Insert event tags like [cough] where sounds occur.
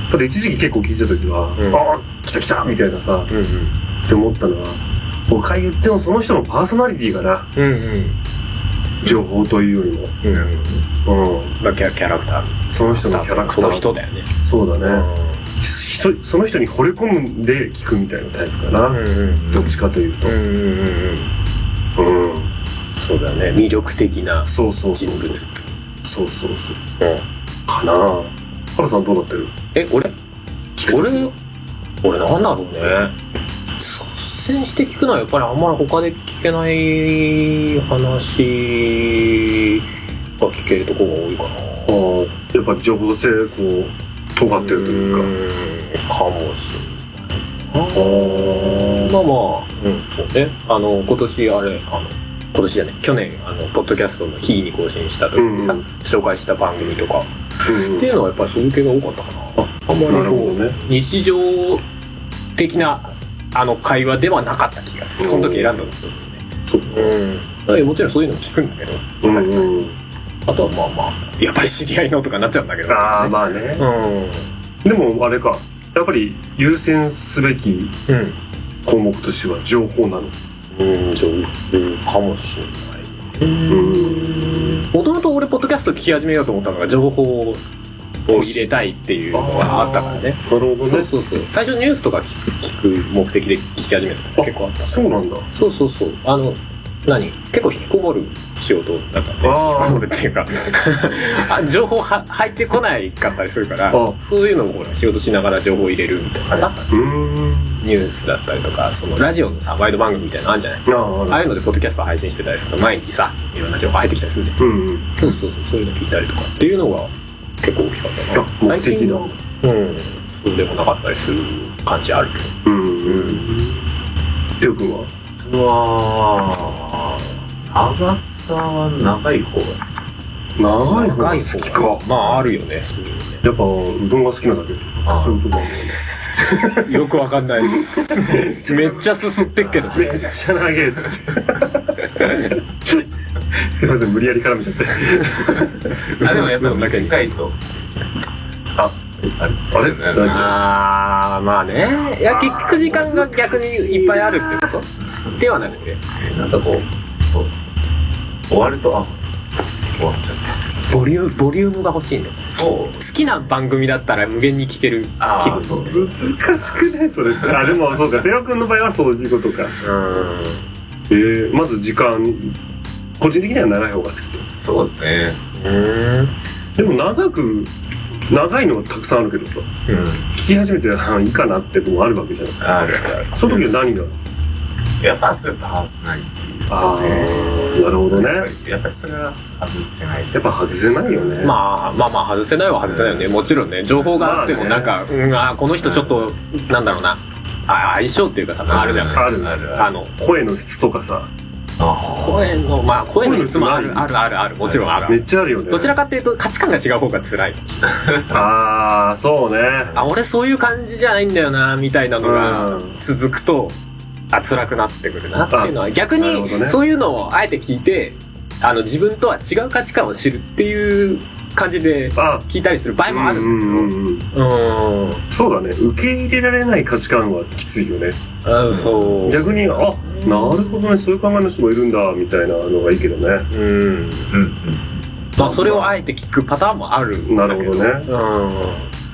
ただ一時期結構聞いてた時は、うんああ、来た来たみたいなさ、うん。って思ったのは、誤解言ってもその人のパーソナリティがな、うんうん。情報というようんうん。りも、うん、まあ、キャキャラクター。その人のキャラクそター。の人だよね。そうだね。う人その人に惚れ込んで聞くみたいなタイプかな。んうん。どっちかというと。うんうんうんうん。うん。そうだね魅力的なそうそうそ人う。物そうそうそう。かなハルさんどうなってるえ俺聞く俺俺なんだろうね率先して聞くのはやっぱりあんまり他で聞けない話が聞けるとこが多いかなああ、やっぱ情報として、こう、尖ってるというか。うかもしあーまあまあ、うん、そうね。あの、今年、あれ、あの、今年じゃない、去年、あの、ポッドキャストの日に更新した時にさ、うんうん紹介した番組とか、うんっていうのはやっぱりそういう系が多かったかな。あ、あんまりなるこほうね。日常的なあの会話ではなかった気がするその時選んだのそっか。うんもちろんそういうのも聞くんだけどうんうん。あとはまあまあやっぱり知り合いのとかなっちゃうんだけどああ、まあね。うんでもあれか、やっぱり優先すべきうん項目としては情報なの。うん上手かもしれないうん。もともと俺ポッドキャスト聞き始めようと思ったのが情報を入れたいっていうのがあったからねなるほどそうね。そうそう最初ニュースとか聞く聞く目的で聞き始めたのが結構あったそうなんだ。そうそうそうあの何結構引きこもる仕事だったんで、引あーきこもるっていうか、あ情報は入ってこないかったりするからあ、そういうのもほら、仕事しながら情報入れるみたいなさ、うーん。ニュースだったりとか、そのラジオのさ、ワイド番組みたいなのあるじゃないああ、あるああいうので、ポッドキャスト配信してたりすると、毎日さ、いろんな情報入ってきたりするじゃん。うんうん。そうそうそう、そういうの聞いたりとかっていうのが結構大きかったな。あ目的だ最近はうん。そうでもなかったりする感じあるけど。うんうん。りょうくんはうわー長さは長い方が好きです長い方若がい好方きがか。まああるよねそういうのねやっぱ、うどんが好きなだけあーそういうことだよくわかんないめっちゃすすってっけどめっちゃ長えっつって。 [laughs] すいません、無理やり絡めちゃって。あでもやっぱうん短いとああれあれなん [laughs] かあーまあねいや結局時間が逆にいっぱいあるってことではなくてなんかこうそう終わるとあ終わっちゃったボリュームボリュームが欲しいんだよそう好きな番組だったら無限に聴けるあ気あ分そうそう難しくないそれって。あ、でもそうか。てらくんの場合はそういうことか。うんえー、まず時間、個人的には長い方が好きです。そうですねうんでも長く、長いのはたくさんあるけどさ、うん聞き始めて、あいいかなってもうあるわけじゃない。あるあるその時は何がやっぱそういうパーソナリティですよねーなるほどね。ややっっぱりやっぱりそれは外せないですぱ外せないよね。まあまあまあ外せないは外せないよねもちろんね情報があってもなんか、うんあーこの人ちょっと、なんだろうなあー相性っていうかさあるじゃないあるあるあの声の質とかさ、あ声のまあ声の質もあ声るのあるあるあるもちろんあめるっちゃあるよね。どちらかっていうと価値観が違う方が辛いああ、そうね。あ俺そういう感じじゃないんだよなみたいなのがうん続くとあ辛くなってくるなっていうのは逆なるほにどねそういうのをあえて聞いてあの自分とは違う価値観を知るっていう感じであ聞いたりする場合もあるううんうんんうんうん。そうだね。受け入れられない価値観はきついよね。あそう逆に、あ、なるほどね、そういう考えの人もいるんだ、みたいなのがいいけどね。うんうんうんまあそれをあえて聞くパターンもあるんなだるけほどね。うん